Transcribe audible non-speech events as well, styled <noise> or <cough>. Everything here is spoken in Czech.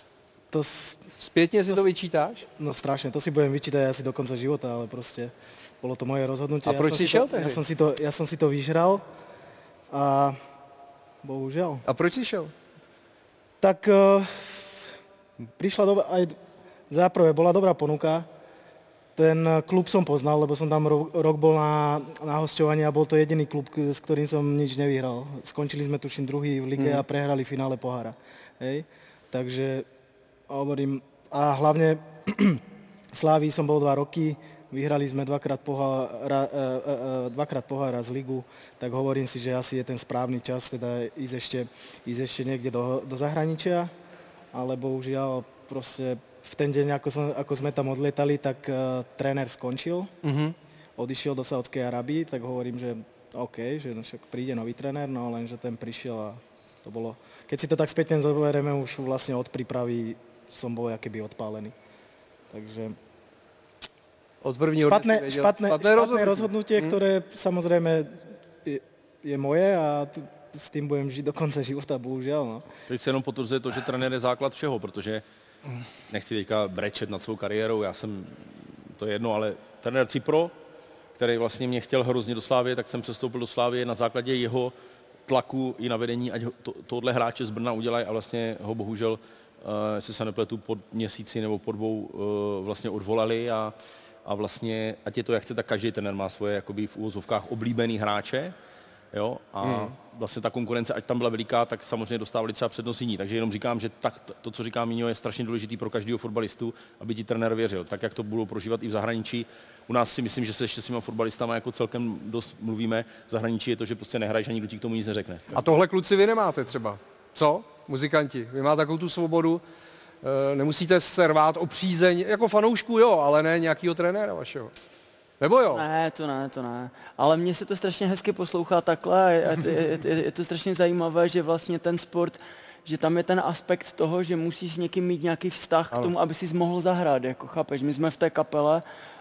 To... Spätne si to, vyčítáš? No strašne, to si budem vyčítať asi do konca života, ale proste bolo to moje A rozhodnutie. proč som si to- šiel tehdy? Ja som si to, ja som si to vyžral a bohužiaľ. A proč si šiel? Tak eh, prišla doba, aj za prvé bola dobrá ponuka. Ten eh, klub som poznal, lebo som tam ro- rok bol na, na hostovaní a bol to jediný klub, k- s ktorým som nič nevyhral. Skončili sme tuším druhý v lige Mhm. a prehrali v finále pohára. Hej. Takže a hovorím, a <clears throat> hlavne Slávy som bol dva roky, vyhrali sme dvakrát pohára, e, e, e, dvakrát pohára z ligu, tak hovorím si, že asi je ten správny čas teda ísť ešte, ísť ešte niekde do, do zahraničia, ale bohužiaľ proste v ten jako deň, ako, som, ako sme tam odletali, tak uh, tréner skončil, Mhm. odišiel do Saudskej Arabii, tak hovorím, že OK, že no však príde nový tréner, no lenže ten prišiel a to bolo... Keď si to tak spätne zoberieme, už vlastne od prípravy som bol keby odpálený. Takže Od prvního dne špatné, si věděl- špatné, špatné rozhodnutie, rozhodnutie Hm? ktoré samozrejme je, je moje a tu, s tým budem žiť do konca života, bohužiaľ. No. Teď se jenom potvrzuje to, že trenér je základ všeho, protože nechci teďka brečet nad svou kariérou, já jsem, to je jedno, ale trenér Cipro, který vlastně mě chtěl hrozně do Slávy, tak jsem přestoupil do Slávy na základě jeho tlaku i na vedení, ať ho to, tohle hráče z Brna udělají a vlastně ho bohužel, eh, jestli se nepletu, po měsíci nebo po dvou eh, vlastně odvolali a, a vlastně, ať je to jak chce, tak každý trenér má svoje jakoby v úvozovkách oblíbený hráče, jo, a Hmm. vlastně ta konkurence, ať tam byla veliká, tak samozřejmě dostávali třeba přednost jiní. Takže jenom říkám, že tak, to, co říká Míňo, je strašně důležitý pro každého fotbalistu, aby ti trenér věřil. Tak, jak to budou prožívat i v zahraničí. U nás si myslím, že se ještě s těma fotbalistama jako celkem dost mluvíme. V zahraničí je to, že prostě nehraješ a nikdo ti k tomu nic neřekne. A tohle kluci vy nemáte třeba. Co? Muzikanti. Vy máte takovou tu svobodu. eh, Nemusíte se rvát o přízeň, jako fanoušku jo, ale ne nějakýho trenéra vašeho. Nebo jo? Ne, to ne, to ne. Ale mně se to strašně hezky poslouchá takhle. Je, je, je, je to strašně zajímavé, že vlastně ten sport, že tam je ten aspekt toho, že musíš s někým mít nějaký vztah Ano. k tomu, aby si mohl zahrát, jako chápeš. My jsme v té kapele